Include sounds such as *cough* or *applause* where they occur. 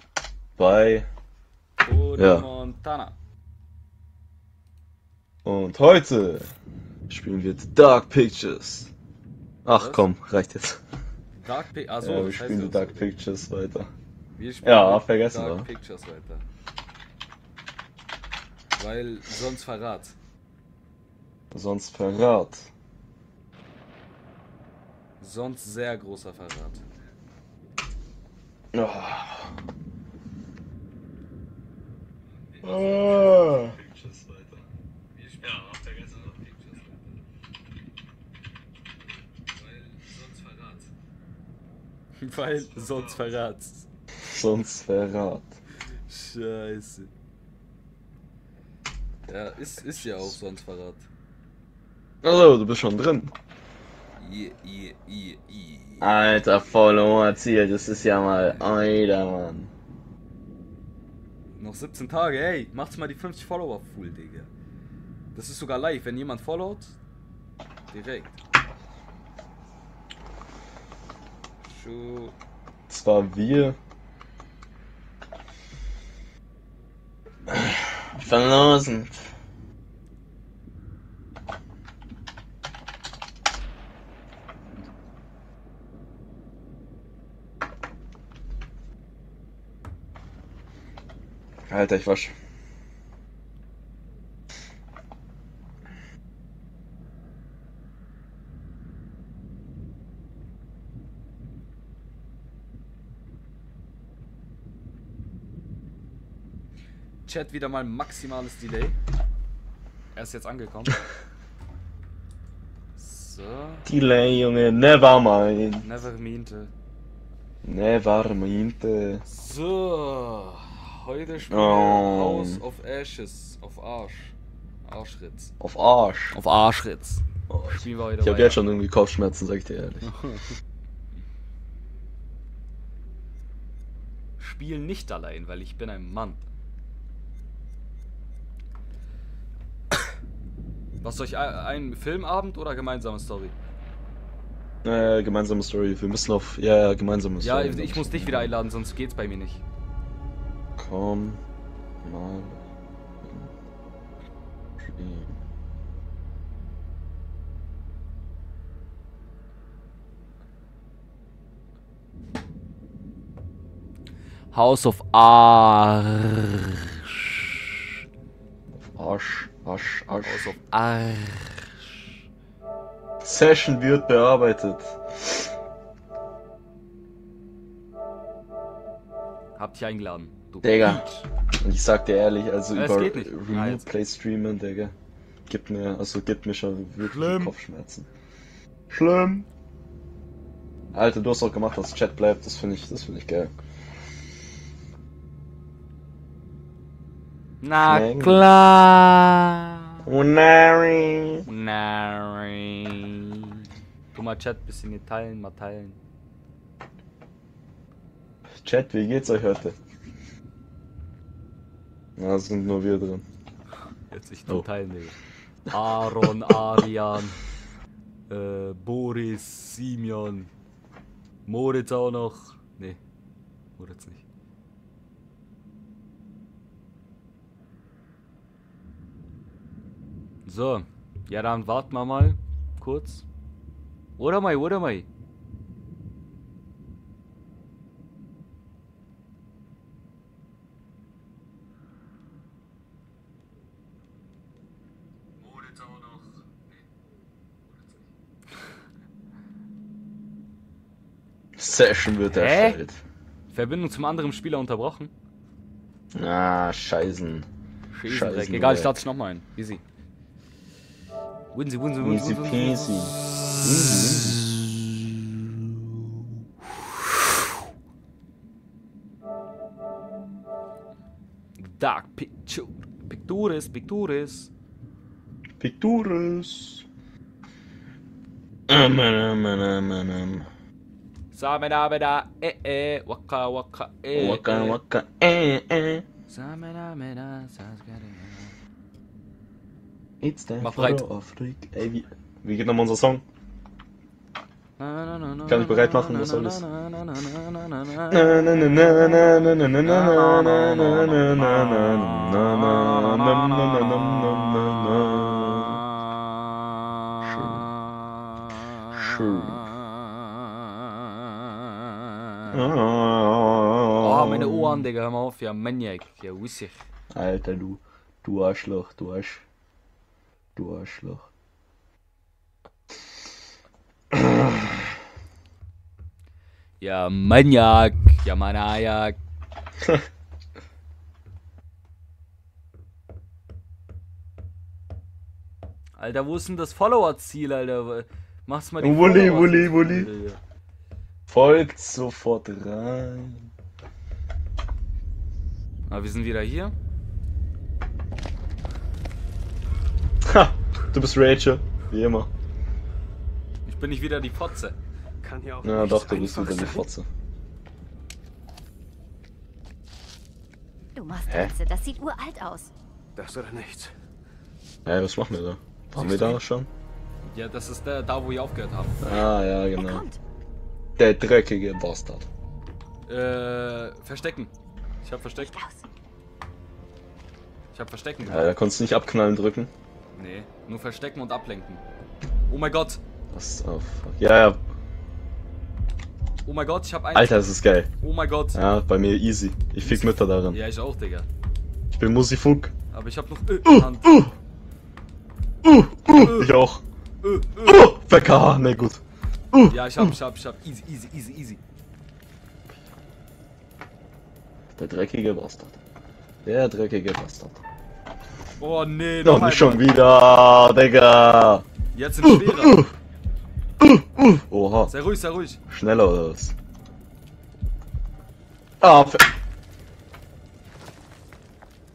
bei Oder Ja. Montana. und heute spielen wir Dark Pictures. Ach Was? komm, reicht jetzt. Dark Pictures. Achso, ja, wir spielen so. Dark Pictures weiter. Wir spielen Ja, Dark vergessen Dark wir. Pictures weiter. Weil sonst Verrat. Sonst Verrat. Sonst sehr großer Verrat. Oh. Oh. Weil sonst Verrat. Sonst Verrat. Scheiße. Ja, ist, ist ja auch sonst Verrat. Also, du bist schon drin. Yeah, yeah, yeah, yeah. Alter, Follower-Ziel, das ist ja mal. Alter, Mann. Noch 17 Tage, ey, macht's mal die 50 Follower full, Digga. Das ist sogar live, wenn jemand followt, direkt. Schuh. Das war wir. Verlosen. Alter, ich wasch. Chat wieder mal maximales Delay. Er ist jetzt angekommen. *laughs* So, Delay, Junge, never mind. never meinte. Never mind. So, heute spielen Oh. wir House of Ashes auf Arsch. Arschritz. Auf Arsch. Auf Arschritz. Oh, Spielen wir heute Ich hab jetzt schon irgendwie Kopfschmerzen, sag ich dir ehrlich. *laughs* Spiel nicht allein, weil ich bin ein Mann. Was soll ich ein Filmabend oder gemeinsame Story? Äh, gemeinsame Story. Wir müssen auf. Ja, ja, gemeinsame Ja, Story. ich muss dich wieder einladen, sonst geht's bei mir nicht. Komm mal. House of Arsch. Arsch, Arsch, Arsch. House of Arsch. Session wird bearbeitet. Hab dich eingeladen. Du Digga. Und ich sag dir ehrlich, also Ja, über. Ah, Remote jetzt. Play streamen, Digga. Gibt mir, also gibt mir schon wirklich Schlimm. Kopfschmerzen. Schlimm. Alter, du hast auch gemacht, dass Chat bleibt. Das finde ich, das finde ich geil. Na Schlägen. klar. Nein. Nein. Du mal Chat bisschen hier teilen, mal teilen. Chat, wie geht's euch heute? Na, es sind nur wir drin. Jetzt ich Oh. zum Teilen, Digga. Aaron, Arian, *laughs* äh, Boris, Simeon, Moritz auch noch. Nee, Moritz nicht. So, ja dann warten wir mal kurz. Oder mai, oder mai. Moritz auch noch. Nee, Moritz nicht. Session wird Hä? erstellt. Verbindung zum anderen Spieler unterbrochen. Ah, scheißen. Scheißen, Egal, ich starte ich nochmal ein. Easy. Winsy, Winsy, Winsy, Easy peasy. Easy, Dark Picture. Pictures, Pictures. Pictures. Amen, amen, amen, amen. Samedameda, eh eh, waka waka, eh Waka eh. waka, eh, eh. Samedameda. It's time Mach for breit. Afrika. Ey, wie... Wie geht nochmal unser Song? Kann ich bereit machen, was soll das? Schön. Oh, meine Ohren, Digga, hör mal auf, ja, Maniac, ja, wussig. Alter, du, du Arschloch, du Arsch. Du Arschloch. Ja, Maniac, ja, Maniac. *laughs* Alter, wo ist denn das Follower-Ziel, Alter? Mach's mal die Wulli, Wulli, Wulli. Folgt sofort rein. Ah, wir sind wieder hier. Ha, du bist Rachel, wie immer. Ich bin nicht wieder die Fotze. Kann ja auch Ja, nicht doch, du bist wieder die. Fotze. Du machst Hä? Witze, das sieht uralt aus. Das oder nichts. Ey, was machen wir da? Waren wir da schon? Ja, das ist der, da, wo wir aufgehört haben. Ah, ja, Er genau. kommt. Der dreckige Bastard. Äh, verstecken. Ich hab versteckt. Ich hab verstecken. Ja, da konntest du nicht abknallen drücken. Nee, nur verstecken und ablenken. Oh mein Gott. Was? Oh, fuck. Ja, ja, Oh mein Gott, ich hab einen. Alter, das ist geil. Oh mein Gott. Ja, bei mir easy. Ich fick Mütter daran. Ja, ich auch, Digga. Ich bin Musifug. Aber ich hab noch äh, in der Hand. Uh, uh, ich auch. Äh, äh. Uh, VK, ne gut. Ja, ich hab, ich hab, ich hab. Easy, easy, easy, easy. Der dreckige Bastard. Der dreckige Bastard. Oh nee, Noch noch nicht schon wieder, Digga. Jetzt sind schwerer. Oha, Sei ruhig, sei ruhig. schneller oder was? Ah,